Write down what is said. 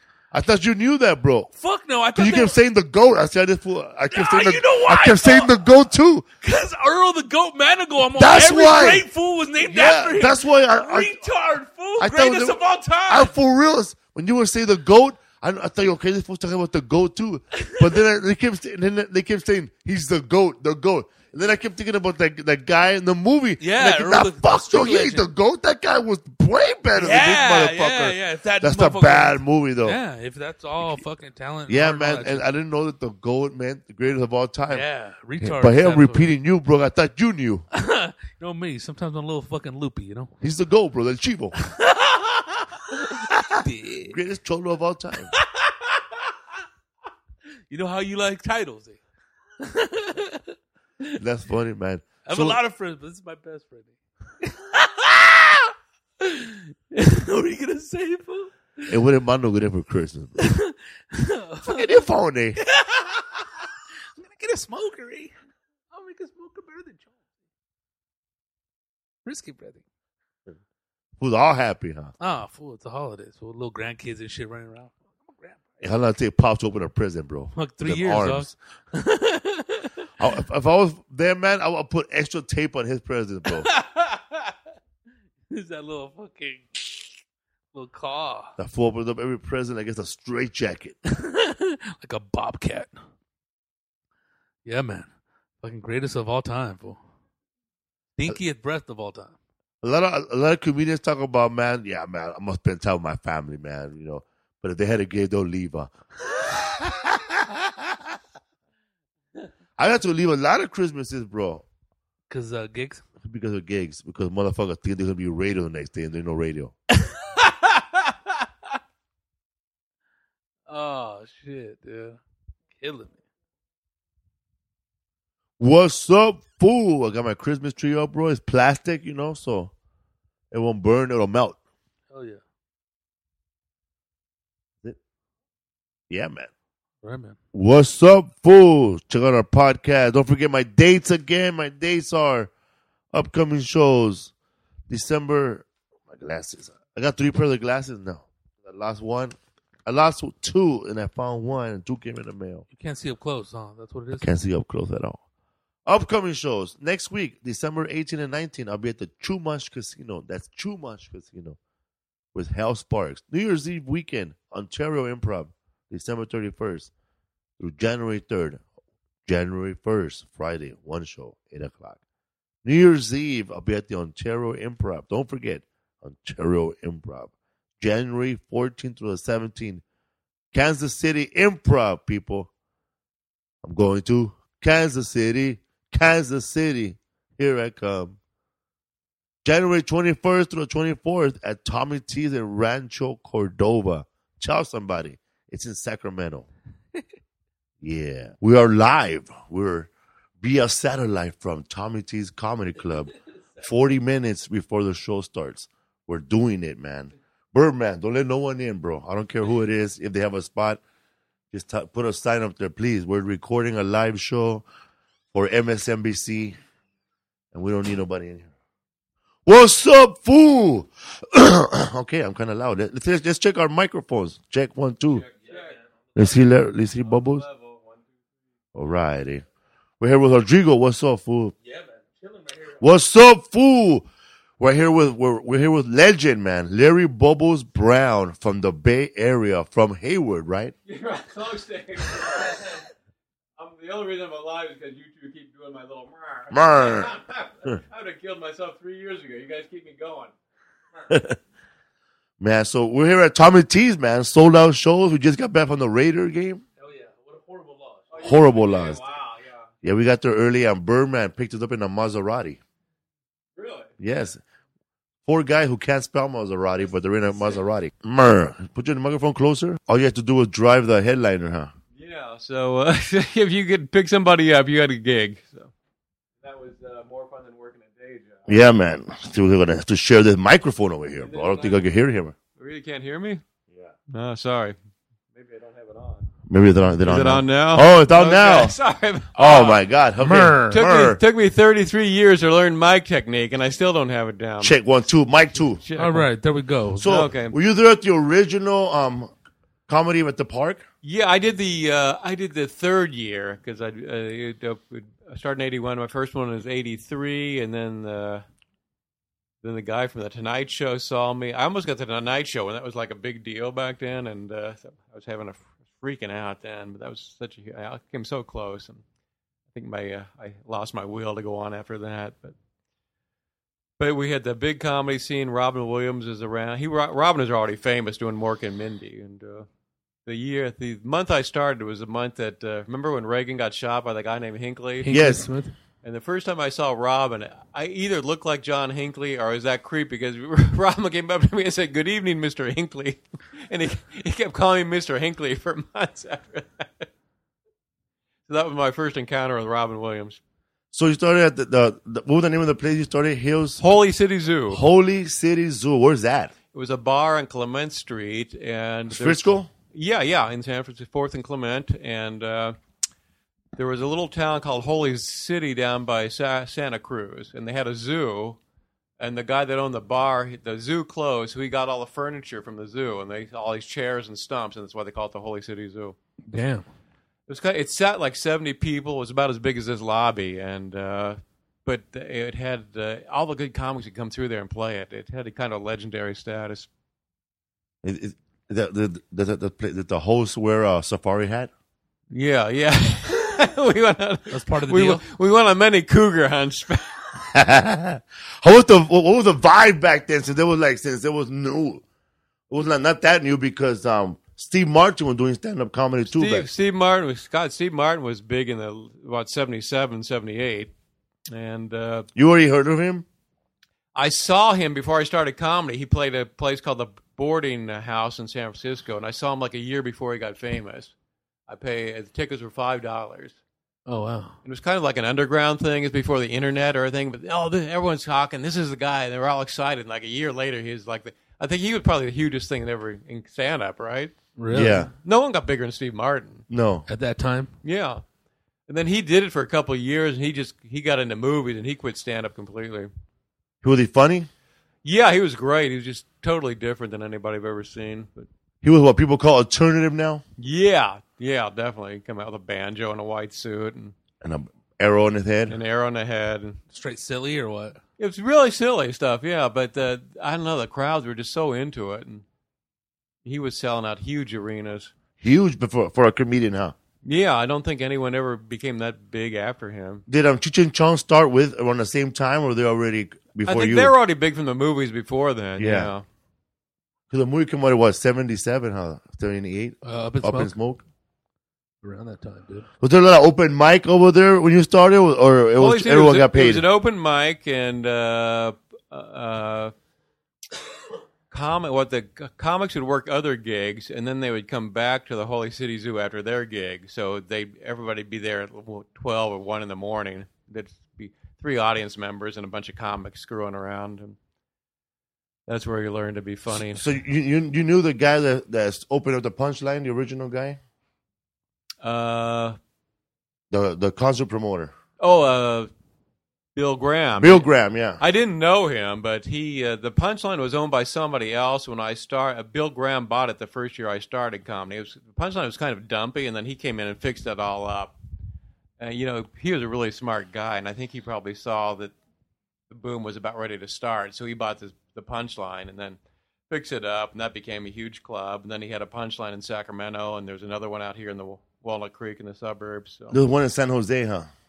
I thought you knew that, bro. Fuck no, I thought Cause you that kept saying the goat. I said this fool. I kept Nah, saying the, you know I why, kept saying bro? the goat too. because Earl the Goat Manigal, I'm That's every why. great fool was named Yeah, after him. that's why I- I- retard fool, I thought greatest that- of all time. I for real. When you would say the goat, I, I thought you okay. This fool's talking about the goat too. But then I, they kept sa- then they kept saying he's the goat, the goat. And then I kept thinking about that that guy in the movie. Yeah, like, or nah, the- fuck the you. He ain't legend. the goat. That guy was way better yeah, than this motherfucker. yeah, yeah. If that That's a motherfucker- bad movie though. Yeah, Yeah, if that's all fucking talent. hard man. knowledge. And I didn't know that the goat meant the greatest of all time. yeah, retard. But him sounds- repeating you, bro, I thought you knew. You know me. Sometimes I'm a little fucking loopy. You know. He's the goat, bro. The Chivo. you greatest cholo of all time. know how you like titles. eh? That's funny, man. I have So- a lot of friends, but this is my best friend. what are you gonna say, fool? And what did Mando get him for Christmas? bro? Fucking your phone, eh? I'm gonna get a smokery. I'll make a smoker better than Joe. Risky, brother. Who's all happy, huh? Ah, fool. It's the holidays. Fool, little grandkids and shit running around. I'm a grandpa. How long did it take Pop to open a prison, bro? Fuck, three Them years, arms. I- if, if I was there, man, I would put extra tape on his present, bro. Is that little fucking little car that fool opens up every present like it's a straight jacket. like a bobcat? Yeah, man, fucking greatest of all time, fool. Stinkiest breath of all time. A lot of a lot of comedians talk about, man, yeah, man, I must spend time with my family, man, you know. But if they had a gay, they'll leave, huh? I had to leave a lot of Christmases, bro, Cause uh, gigs. because of gigs, because motherfuckers think they're gonna be radio the next day and there's no radio. oh shit, dude, killing me. What's up, fool? I got my Christmas tree up, bro. It's plastic, you know, so it won't burn, it'll melt. Hell yeah, Yeah, man. right, man. What's up, fool? Check out our podcast. Don't forget my dates again. My dates are upcoming shows. December, my glasses. I got three pairs of glasses now. I lost one. I lost two, and I found one, and two came in the mail. You can't see up close, huh? That's what it is. Can't see up close at all. Upcoming shows next week, December 18 and 19, I'll be at the Chumash Casino. That's Chumash Casino with Hal Sparks. New Year's Eve weekend, Ontario Improv, December 31st through January 3rd. January 1st, Friday, one show, 8 o'clock. New Year's Eve, I'll be at the Ontario Improv. Don't forget, Ontario Improv. January 14th through the 17th, Kansas City Improv, people. I'm going to Kansas City, Kansas City. Here I come. January 21st through the 24th at Tommy T's in Rancho Cordova. Tell somebody. It's in Sacramento. yeah. We are live. We're via satellite from Tommy T's Comedy Club 40 minutes before the show starts. We're doing it, man. Birdman, don't let no one in, bro. I don't care who it is. If they have a spot, just t- put a sign up there, please. We're recording a live show for MSNBC, and we don't need nobody in here. What's up, fool? okay, I'm kind of loud. Let- Let's, let's check our microphones. Check one, two. Let's see, le- let's see bubbles. Alrighty. We're here with Rodrigo. What's up, fool? Yeah, man. What's up, fool? We're here with we're, we're here with legend, man. Larry Bubbles Brown from the Bay Area, from Hayward, right? You're not close to him. I'm, the only reason I'm alive is because you two keep doing my little. Mrr. Mar. I would have killed myself three years ago. You guys keep me going. Man, so we're here at Tommy T's, man. Sold out shows. We just got back from the Raider game. Hell yeah! What a horrible loss. Oh, Horrible loss. Wow. Yeah. Yeah, we got there early and Birdman picked us up in a Maserati. Really. Yes. Poor guy who can't spell Maserati, but they're in a Maserati. Mer. Put your microphone closer. All you have to do is drive the headliner, huh? Yeah. So uh, if you could pick somebody up, you had a gig. So. That was uh, more fun than working a day job. Yeah, man. So we're gonna have to share this microphone over here, bro. I don't think I can hear him. Oh, You can't hear me. Yeah. No, sorry. Maybe I don't have it on. Maybe they're on. They're Is on it now. on now? Oh, it's on Okay, now. Sorry. Oh my God. Okay. Mer. Took me, took me 33 years to learn mic technique, and I still don't have it down. Check one, two, mic two. Shit. All right, there we go. So, Oh, Okay. were you there at the original um comedy at the park? Yeah, I did the uh, I did the third year because I, uh, it, uh, I started in eighty one. My first one was eighty three, and then the then the guy from the Tonight Show saw me. I almost got the Tonight Show, and that was like a big deal back then. And uh, so I was having a freaking out then, but that was such a I came so close, and I think my uh, I lost my will to go on after that, but. But we had the big comedy scene. Robin Williams is around. He Ro- Robin is already famous doing Mork and Mindy, and uh, the year, the month I started was a month that uh, remember when Reagan got shot by the guy named Hinckley. Yes. Smith. And the first time I saw Robin, I either looked like John Hinckley or I was that creep because Robin came up to me and said, "Good evening, Mister Hinckley," and he he kept calling me Mister Hinckley for months after that. So that was my first encounter with Robin Williams. So you started at the, the, the what was the name of the place you started? Hills Holy City Zoo. Holy City Zoo. Where's that? It was a bar on Clement Street, and there- Frisco. Yeah, yeah, in San Francisco, Fourth and Clement, and uh, there was a little town called Holy City down by Sa- Santa Cruz, and they had a zoo. And the guy that owned the bar, the zoo closed, so he got all the furniture from the zoo, and they all these chairs and stumps, and that's why they call it the Holy City Zoo. Damn. It was kind it sat like seventy people. It was about as big as this lobby, and uh, but it had uh, all the good comics that come through there and play it. It had a kind of legendary status. Is, is, the, the, the, the, the, pla- did the host wear a safari hat? Yeah, yeah. we went on, That's part of the we deal. went- we went on many cougar hunts. How was the what was the vibe back then? Since it was like since it was new, it was not not that new because um Steve Martin was doing stand up comedy too. Steve, back. Steve Martin was God. Steve Martin was big in the about 77, 78. and uh, You already heard of him? I saw him before I started comedy. He played a place called the Boarding House in San Francisco, and I saw him like a year before he got famous. I pay the tickets were five dollars. Oh wow. It was kind of like an underground thing. It's before the internet or anything, but oh, this, everyone's talking. This is the guy, and they were all excited. And like a year later, he's like the. I think he was probably the hugest thing in ever in stand up, right? Really? Yeah. No one got bigger than Steve Martin. No. At that time, Yeah. And then he did it for a couple of years and he just he got into movies and he quit stand up completely. Was he funny? Yeah, he was great. He was just totally different than anybody I've ever seen. But He was what people call alternative now, yeah, yeah, definitely. He came out with a banjo and a white suit and and a arrow in his head. an arrow in the head. And Straight silly or what? it was really silly stuff, yeah. But uh, I don't know, the crowds were just so into it, and he was selling out huge arenas. Huge before for a comedian, huh? Yeah, I don't think anyone ever became that big after him. Did um Cheech and Chong start with around the same time, or they already before I think you? they were already big from the movies before then. Yeah. Yeah, Because the movie came out, it was 77, huh? 78? Uh, up in Up smoke. in Smoke? Around that time, dude. Was there a lot of open mic over there when you started, or it All was, he said everyone was a- got It paid? was an open mic and uh, uh, comic. What the c- comics would work other gigs, and then they would come back to the Holy City Zoo after their gig. So they everybody be there at twelve or one in the morning. There'd be three audience members and a bunch of comics screwing around, and that's where you learn to be funny. so you, you you knew the guy that that's opened up the punchline, the original guy, Uh, the the concert promoter, oh, uh, Bill Graham. Bill Graham, yeah. I didn't know him, but he uh, the punchline was owned by somebody else when I start. Uh, Bill Graham bought it the first year I started comedy. It was, the punchline was kind of dumpy, and then he came in and fixed it all up. And you know, he was a really smart guy, and I think he probably saw that the boom was about ready to start, so he bought this, the punchline and then fixed it up, and that became a huge club. And then he had a punchline in Sacramento, and there's another one out here in the Wa- Walnut Creek in the suburbs. So. There was one in San Jose, huh?